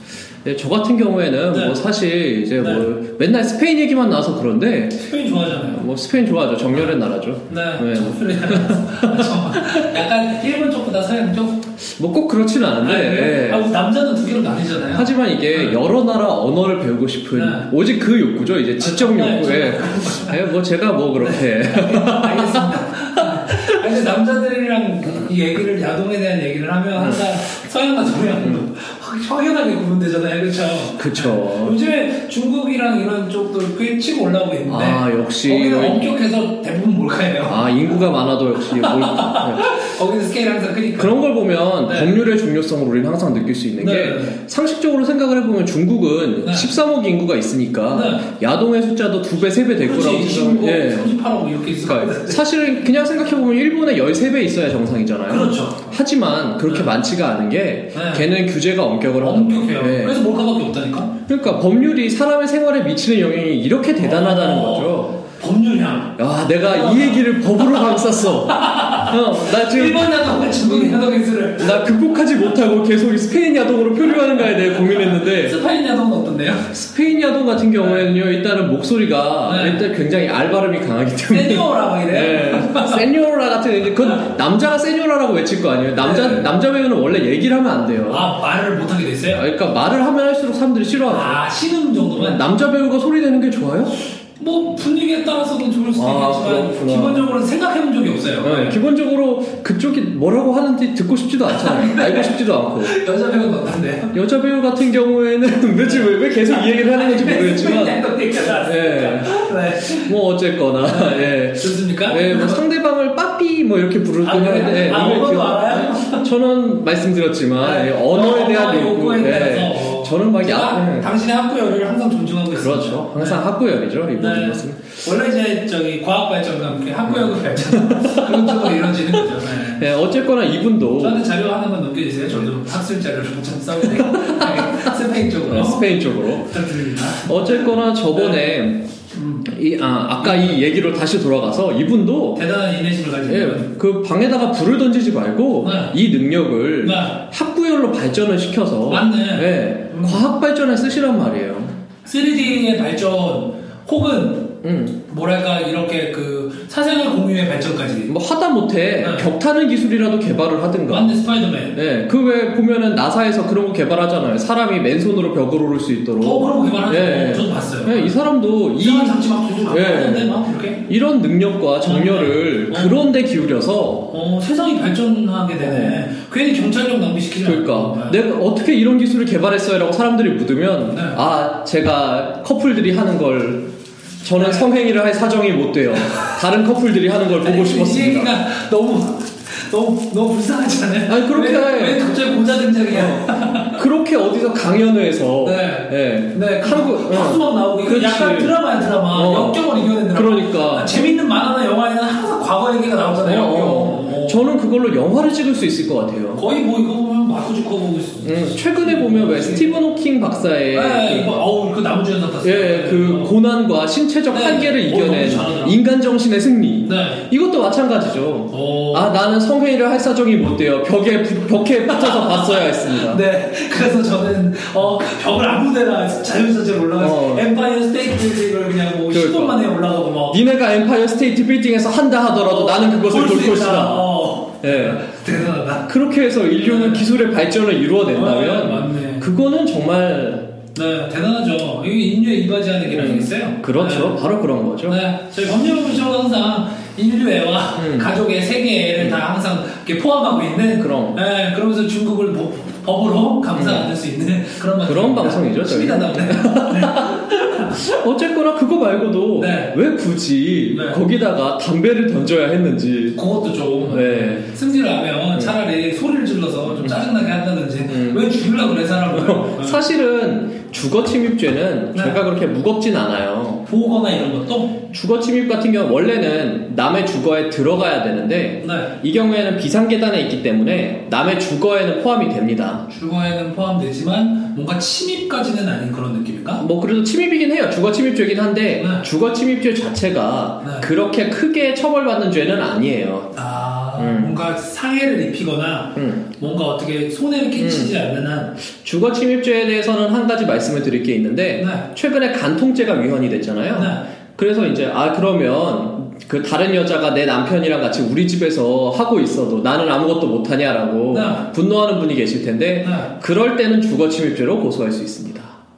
네, 저 같은 경우에는 네. 뭐 사실 이제 네. 뭐 맨날 스페인 얘기만 나와서 그런데 스페인 좋아하잖아요. 뭐 스페인 좋아하죠. 정열의 나라죠. 네, 정수리 약간 일본 쪽보다 서양 쪽? 뭐 꼭 그렇진 않은데. 아, 그래요? 예. 아, 남자는 두 개로 나뉘잖아요. 하지만 이게 네. 여러 나라 언어를 배우고 싶은 네. 아, 오직 그 욕구죠. 이제 지적 정말, 네. 욕구에. 예, 뭐 제가 뭐 그렇게. 알겠습니다. 아니, 근데 남자들이랑 이 얘기를 야동에 대한 얘기를 하면 음. 항상 서양과 동양도 확 확연하게 구분되잖아요, 그렇죠? 그쵸. 요즘에 중국이랑 이런 쪽도 꽤 치고 올라오고 있는데 아, 역시. 거기는 엄격해서 대부분 몰카예요. 아, 인구가 많아도 역시 뭘. 예. 거기는 스케일 항상 크니까. 그런 걸 보면 네. 법률의 중요성을 우리는 항상 느낄 수 있는 네, 게 네. 상식적으로 생각을 해보면 중국은 네. 13억 인구가 있으니까 야동의 숫자도 두 배 세 배 될 거라고 그렇지, 25, 생각을 예. 38억 이렇게 있을 것 그러니까 같은데. 사실은 그냥 생각해보면 일본에 13배 있어야 정상이잖아요. 그렇죠. 하지만 그렇게 네. 많지가 않은 게 네. 걔는 규제가 엄격을 하다 엄격해요. 보니까. 예. 그래서 몰카밖에 없다니까. 그러니까 법률이 사람의 생활에 미치는 영향이 이렇게 대단하다는 어, 거죠. 법률이야. 야, 내가 이 얘기를 법으로 감쌌어. 어, 나 지금 일본 야동과 중국 야동에서를 나 극복하지 못하고 계속 이 스페인 야동으로 표류하는가에 대해 고민했는데 스파인 야동은 어떤데요? 스페인 야동 같은 경우에는요 일단은 목소리가 네. 일단 굉장히 알바름이 강하기 때문에 네. 세니오라고 이래요. 예. 세뇨라 같은 이제 그건 남자가 세뇨라라고 외칠 거 아니에요 남자 네. 남자 배우는 원래 얘기를 하면 안 돼요 아 말을 못하게 됐어요? 그러니까 말을 하면 할수록 사람들이 싫어하죠 아 신음 정도면 남자 배우가 소리 내는 게 좋아요? 뭐 분위기에 따라서는 좋을 수도 아, 있겠지만 그렇구나. 기본적으로 생각해본 적이 없어요. 네, 기본적으로 그쪽이 뭐라고 하는지 듣고 싶지도 네. 않잖아요 알고 싶지도 않고 여자 배우는 어떤데? 여자 배우 같은 경우에는 왜지 왜, 왜 계속 이 얘기를 아, 하는 건지 모르겠지만 예. 네. 네. 뭐 어쨌거나 예. 좋습니까? 예, 뭐 상대방을 빠삐 뭐 이렇게 부를 때 네. 그러니까? 아, 그래요? 하는데 아, 이걸 언어도 기억- 알아요? 저는 말씀드렸지만 예, 언어에 대한 욕구 에 예, 대해서 저는 막 제가 야, 예, 당신의 학구열을 항상 존중하고 있어요. 그렇죠 항상 학구열이죠 이 모든 네. 것은 원래 이제 저기 과학 발전과 함께 음. 학구역을 발전 그런 쪽으로 이루어지는 거죠. 네. 예, 어쨌거나 이분도 저한테 자료 하나만 넘겨주세요. 저도 학술 자료를 좀 써보세요. 네, 스페인 쪽으로 예, 스페인 쪽으로 부탁드립니다. 어쨌거나 저번에 음, 이, 아, 아까 이 얘기로 다시 돌아가서 이분도 대단한 인내심을 가진 예, 분. 그 방에다가 불을 던지지 말고 네. 이 능력을 네. 학구열로 발전을 시켜서 맞네. 예, 음. 과학 발전에 쓰시란 말이에요. 3D의 발전 혹은 음, 뭐랄까 이렇게 그 사생활 공유의 발전까지 뭐 하다 못해 네. 격타는 기술이라도 개발을 하든가. 맞네 스파이더맨 예, 그 외에 보면은 나사에서 그런 거 개발하잖아요. 사람이 맨손으로 벽을 오를 수 있도록. 더 어, 그런 거 개발하죠. 예. 저도 봤어요. 예, 이 사람도 이 이상한 장치 막 두고 막 예. 하는데 막 이렇게 이런 능력과 정열을 어. 그런데 기울여서 어, 세상이 발전하게 되네. 괜히 경찰력 낭비시키지 네. 그러니까 않고. 내가 어떻게 이런 기술을 개발했어요라고 사람들이 묻으면 네. 아 제가 커플들이 하는 걸 네. 저는 성행위를 할 사정이 못 돼요. 다른 커플들이 하는 걸 보고 아니, 이 싶었습니다. 얘기가 너무 너무 너무 불쌍하지 않아요? 아니, 그렇게 왜, 해. 왜 갑자기 고자 등장이야? 그렇게 어디서 강연회에서 네. 예. 네, 한국- 어. 한국 학수막 나오고 이거 그렇지. 약간 드라마야 드라마 어. 역경을 이겨낸 드라마. 그러니까. 아, 재밌는 만화나 영화에는 항상 과거 얘기가 나오잖아요. 어, 역경. 어. 저는 그걸로 영화를 찍을 수 있을 것 같아요. 거의 뭐 이거 보면 마코주코 보고 있어. 음, 최근에 보면 왜 스티븐 호킹 박사의 네, 이거 어우 그 나무주연 그- 같았어요. 예, 그 고난과 신체적 네. 한계를 어, 이겨낸 너무 잘하더라. 인간 정신의 승리. 네. 이것도 마찬가지죠. 어. 아 나는 성회의를 할 사정이 못 돼요. 벽에 부- 벽에 붙어서 봤어야 했습니다. 네, 그래서 저는 어, 벽을 아무데나 자유자재로 올라가서 어. 엠파이어 스테이트 빌딩을 그냥 뭐 그러니까. 10분 만에 올라가고 막 니네가 엠파이어 스테이트 빌딩에서 한다 하더라도 나는 그것을 어, 볼수 돌 있다. 것이다. 어. 예. 대단하다. 그렇게 해서 인류는 네. 기술의 발전을 이루어낸다면 어, 맞네. 그거는 정말 네, 대단하죠. 이게 인류에 이바지하는 게 아니겠어요? 그렇죠. 바로 그런 거죠. 네. 네, 저희 법률부처는 항상 인류애와 음. 가족의 세계를 다 항상 이렇게 포함하고 있는 그럼. 음. 네, 그러면서 중국을 법- 법으로 감사받을 수 있는 그런 그런 방송입니다. 방송이죠, 저희. 신이 나네요. 어쨌거나 그거 말고도 네. 왜 굳이 네. 거기다가 담배를 던져야 했는지 그것도 좀 네. 승질을 하면 차라리 소리를 질러서 좀 짜증나게 한다든지 음. 왜 죽이려고 그래 사람을 네. 사실은 주거 침입죄는 네. 죄가 그렇게 무겁진 않아요. 보거나 이런 것도 주거 침입 같은 경우 원래는 남의 주거에 들어가야 되는데 네. 이 경우에는 비상 계단에 있기 때문에 남의 주거에는 포함이 됩니다. 주거에는 포함되지만 뭔가 침입까지는 아닌 그런 느낌인가? 뭐 그래도 침입이긴 해요. 주거 침입죄긴 한데 네. 주거 침입죄 자체가 네. 그렇게 크게 처벌받는 죄는 아니에요. 아 음. 뭔가 상해를 입히거나 음. 뭔가 어떻게 손해를 끼치지 않는 한 주거 침입죄에 대해서는 한 가지 말씀을 드릴 게 있는데 네. 최근에 간통죄가 위헌이 됐잖아요. 네. 그래서 이제 아 그러면 그 다른 여자가 내 남편이랑 같이 우리 집에서 하고 있어도 나는 아무것도 못하냐라고 네. 분노하는 분이 계실 텐데 네. 그럴 때는 주거 침입죄로 고소할 수 있습니다.